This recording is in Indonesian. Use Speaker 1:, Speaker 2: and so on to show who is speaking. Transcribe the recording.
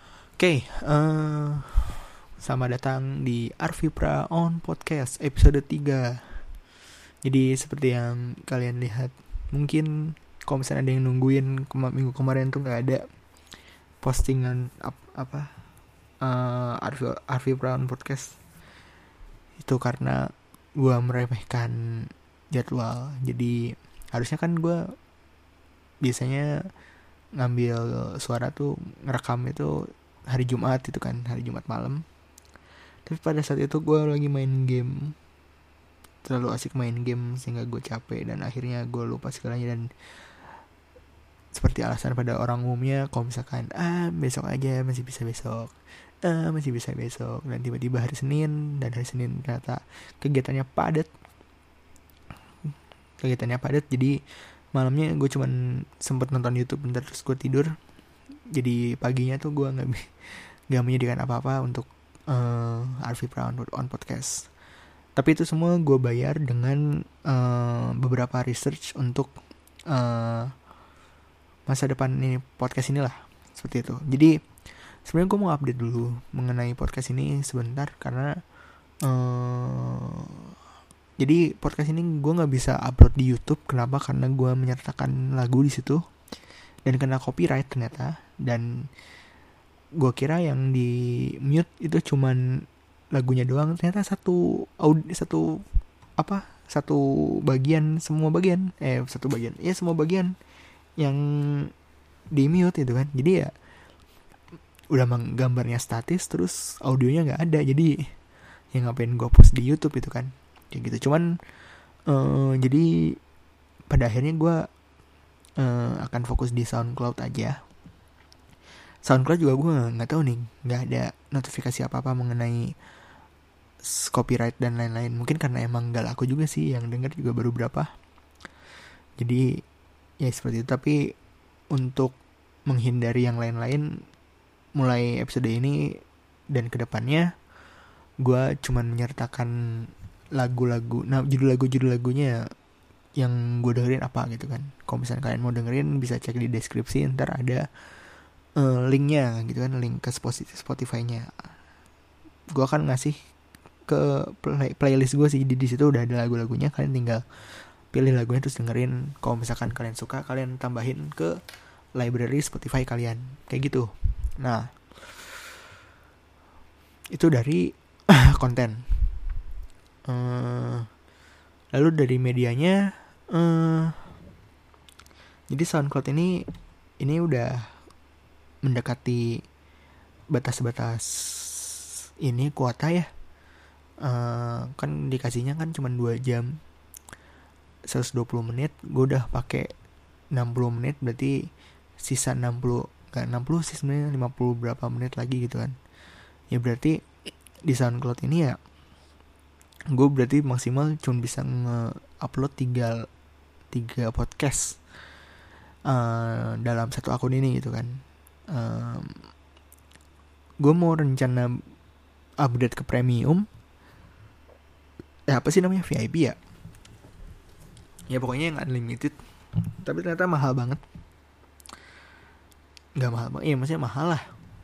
Speaker 1: okay, uh, selamat datang di Arvipra On Podcast episode 3. Jadi seperti yang kalian lihat, mungkin kalau misalnya ada yang nungguin kema minggu kemarin tuh nggak ada postingan ap apa uh, Arvipra On Podcast. Itu karena gue meremehkan jadwal. Jadi harusnya kan gue biasanya ngambil suara tuh ngerekam itu hari Jumat itu kan hari Jumat malam. Tapi pada saat itu gue lagi main game. Terlalu asik main game sehingga gue capek dan akhirnya gue lupa segalanya dan seperti alasan pada orang umumnya kalau misalkan ah besok aja masih bisa besok. Ah masih bisa besok. Dan tiba-tiba hari Senin dan hari Senin ternyata kegiatannya padat. Kegiatannya padat jadi malamnya gue cuman sempet nonton YouTube bentar terus gue tidur. Jadi paginya tuh gue nggak nggak menyediakan apa-apa untuk uh, Arfi Brown on podcast. Tapi itu semua gue bayar dengan uh, beberapa research untuk uh, masa depan ini podcast inilah. Seperti itu. Jadi sebenarnya gue mau update dulu mengenai podcast ini sebentar karena uh, jadi podcast ini gue nggak bisa upload di YouTube. Kenapa? Karena gue menyertakan lagu di situ. Dan kena copyright ternyata. Dan gue kira yang di mute itu cuman lagunya doang. Ternyata satu audio satu apa? Satu bagian semua bagian. Eh satu bagian. Ya semua bagian yang di mute itu kan. Jadi ya udah gambarnya statis terus audionya nggak ada. Jadi yang ngapain gue post di YouTube itu kan kayak gitu. Cuman uh, jadi pada akhirnya gue uh, akan fokus di SoundCloud aja. SoundCloud juga gue nggak tahu nih nggak ada notifikasi apa apa mengenai copyright dan lain-lain. Mungkin karena emang gak laku juga sih yang denger juga baru berapa. Jadi ya seperti itu. Tapi untuk menghindari yang lain-lain mulai episode ini dan ke depannya gue cuman menyertakan lagu-lagu nah judul lagu judul lagunya yang gue dengerin apa gitu kan. Kalau misalnya kalian mau dengerin bisa cek di deskripsi ntar ada uh, linknya gitu kan link ke Spotify-nya. Gue akan ngasih ke play playlist gue sih di, di situ udah ada lagu-lagunya kalian tinggal pilih lagunya terus dengerin. Kalau misalkan kalian suka kalian tambahin ke library Spotify kalian. Kayak gitu. Nah itu dari konten uh, lalu dari medianya uh, jadi SoundCloud ini ini udah mendekati batas-batas ini kuota ya. Uh, kan dikasihnya kan cuma 2 jam. 120 menit gue udah pakai 60 menit berarti sisa 60 gak 60 sih sebenarnya 50 berapa menit lagi gitu kan. Ya berarti di SoundCloud ini ya gue berarti maksimal cuma bisa nge-upload tiga tiga podcast uh, dalam satu akun ini gitu kan. Um, gue mau rencana upgrade ke premium. Ya apa sih namanya? VIP ya? Ya pokoknya yang unlimited. Tapi ternyata mahal banget. Nggak mahal banget iya maksudnya mahal lah.